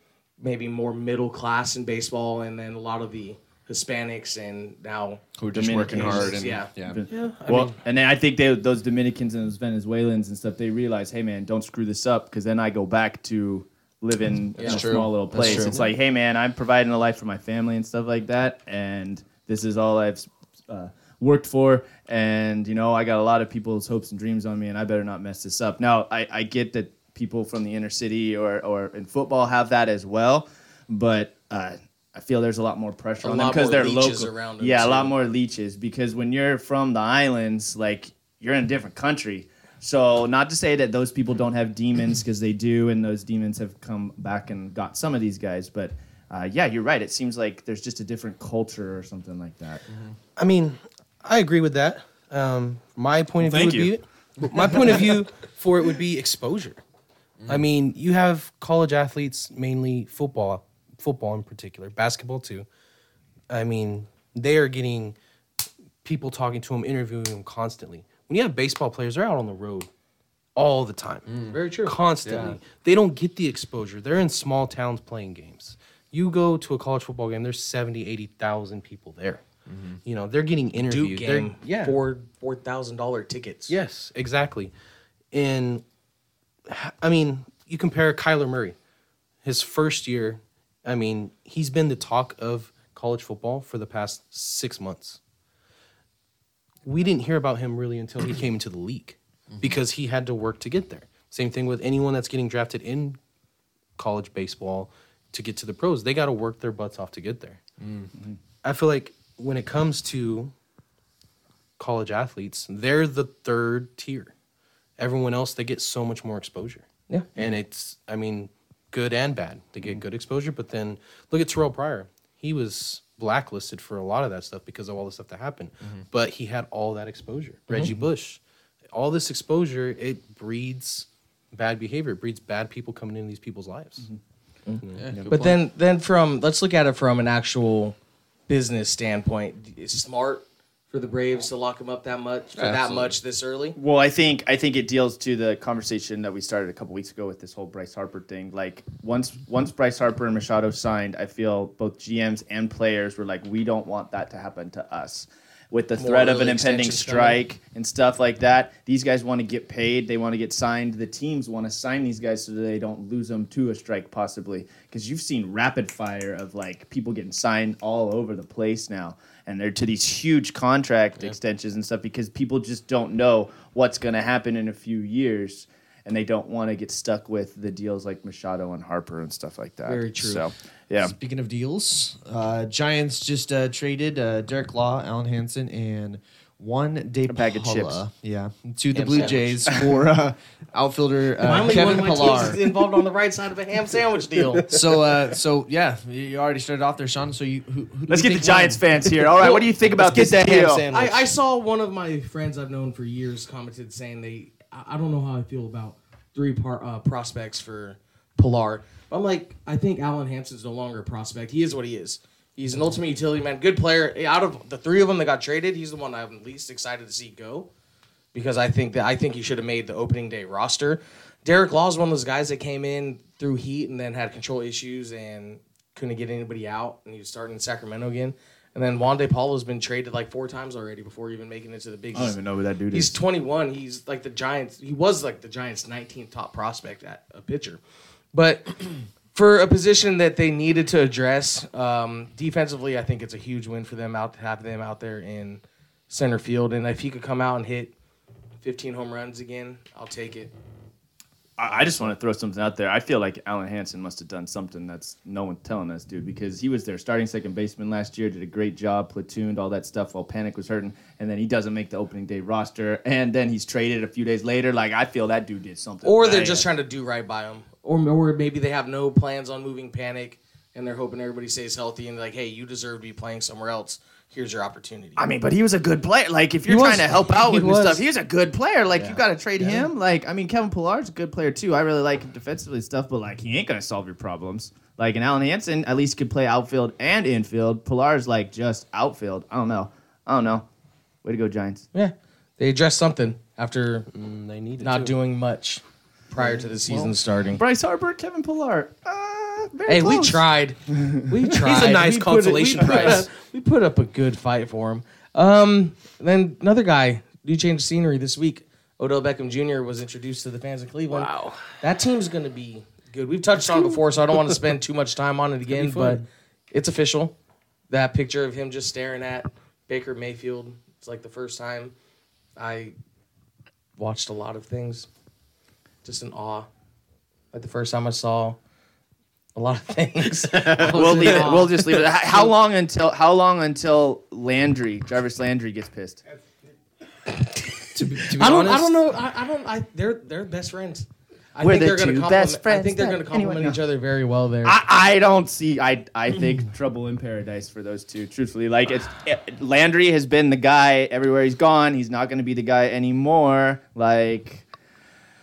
maybe more middle class in baseball, and then a lot of the Hispanics and now Who are just working Dominicans, hard and yeah. well, and then I think they, those Dominicans and those Venezuelans and stuff, they realize, hey man, don't screw this up, because then I go back to living in a That's true. small little place. It's like, hey man, I'm providing a life for my family and stuff like that, and this is all I've uh, worked for, and you know, I got a lot of people's hopes and dreams on me, and I better not mess this up. Now, I, I get that people from the inner city or or in football have that as well, but. Uh, I feel there's a lot more pressure A on them lot because more they're leeches local. around 'em, yeah, a lot too. more more leeches because when you're from the islands, like you're in a different country. So not to say that those people don't have demons because they do, and those demons have come back and got some of these guys. But uh, yeah, you're right. It seems like there's just a different culture or something like that. I mean, I agree with that. Um, my point of Well, view thank would be my point of view for it would be exposure. I mean, you have college athletes, mainly football, football in particular, basketball too. I mean, they are getting people talking to them, interviewing them constantly. When you have baseball players, they're out on the road all the time. Mm, Very true. Constantly. They don't get the exposure. They're in small towns playing games. You go to a college football game, there's 70, 80,000 people there. Mm-hmm. You know, they're getting Duke interviewed. They're- game, yeah. four four thousand dollar tickets. Yes, exactly. And h- I mean, you compare Kyler Murray, his first year. I mean, he's been the talk of college football for the past six months. We didn't hear about him really until he came into the league because he had to work to get there. Same thing with anyone that's getting drafted in college baseball to get to the pros. They got to work their butts off to get there. I feel like when it comes to college athletes, they're the third tier. Everyone else, they get so much more exposure. Yeah. And it's, I mean, good and bad. They get good exposure, but then look at Terrell Pryor. He was blacklisted for a lot of that stuff because of all the stuff that happened, Mm-hmm. but he had all that exposure. Reggie Bush, all this exposure, it breeds bad behavior, it breeds bad people coming into these people's lives. Mm-hmm. but then then from let's look at it from an actual business standpoint. It's smart for the Braves to lock him up that much for that Absolutely. much this early. Well, I think I think it deals to the conversation that we started a couple weeks ago with this whole Bryce Harper thing. Like once once Bryce Harper and Machado signed, I feel both GMs and players were like, we don't want that to happen to us. With the threat of an early impending extensions coming. strike and stuff like that, these guys want to get paid. They want to get signed. The teams want to sign these guys so that they don't lose them to a strike, possibly. Because you've seen rapid fire of like people getting signed all over the place now, and they're to these huge contract extensions and stuff because people just don't know what's going to happen in a few years, and they don't want to get stuck with the deals like Machado and Harper and stuff like that. Very true. So yeah, Speaking of deals, uh, Giants just uh, traded uh, Derek Law, Allen Hansen, and one day bag of chips. Yeah, to the Ham Blue sandwich. Jays for uh, outfielder uh, Finally, Kevin one of my teams Pillar. is involved on the right side of a ham sandwich deal. So, uh, so yeah, you- you already started off there, Sean. So you, who, who do let's you get the think Giants won? fans here. All right, what do you think about this deal? I, I saw one of my friends I've known for years commented saying they I, I don't know how I feel about three par, uh, prospects for Pilar. I'm like I think Alan Hanson's no longer a prospect. He is what he is. He's an ultimate utility man, good player. Out of the three of them that got traded, he's the one I'm least excited to see go because I think that I think he should have made the opening day roster. Derek Law is one of those guys that came in through heat and then had control issues and couldn't get anybody out, and he was starting in Sacramento again. And then Juan De Paulo's been traded like four times already before even making it to the big. I don't even know who that dude He's is. 21. He's like the Giants. He was like the Giants' 19th top prospect at a pitcher, but for a position that they needed to address um, defensively, I think it's a huge win for them out to have them out there in center field. And if he could come out and hit 15 home runs again, I'll take it. I I just want to throw something out there. I feel like Alan Hansen must have done something that's no one's telling us, dude, because he was their starting second baseman last year, did a great job, platooned all that stuff while panic was hurting, and then he doesn't make the opening day roster, and then he's traded a few days later. Like I feel that dude did something. Or they're bad. just trying to do right by him, or or maybe they have no plans on moving Panic, and they're hoping everybody stays healthy and like, hey, you deserve to be playing somewhere else. here's your opportunity. I mean, but he was a good player. Like, if you're was. trying to help out He with was. this stuff, he was a good player. Like, you got to trade him. Like, I mean, Kevin Pillar's a good player too. I really like him defensively and stuff, but like, he ain't gonna solve your problems. Like, and Allen Hansen at least could play outfield and infield. Pillar's like just outfield. I don't know. I don't know. Way to go, Giants. yeah, they addressed something after Mm, they need it not too. doing much prior to the season starting. Bryce Harper, Kevin Pillar. Uh, very Hey, we close. tried. We tried. He's a nice We put it- we consolation put prize. up- we put up a good fight for him. Um, then another guy. New change of scenery this week. Odell Beckham Jr. was introduced to the fans of Cleveland. Wow. that team's going to be good. We've touched on it before, so I don't want to spend too much time on it again. But it's official. That picture of him just staring at Baker Mayfield. It's like the first time I watched a lot of things, just in awe. Like the first time I saw a lot of things. I was We'll in leave it. awe. We'll just leave it. How how long until? How long until Landry, Jarvis Landry, gets pissed? To be, to be I don't. I honest, don't know. I, I don't. I. They're they're best friends. I We're think the they're gonna two compliment- best friends I think they're that going to compliment anyone each other very well there. I, I don't see. I I think trouble in paradise for those two. Truthfully, like it's it, Landry has been the guy everywhere he's gone. He's not going to be the guy anymore. Like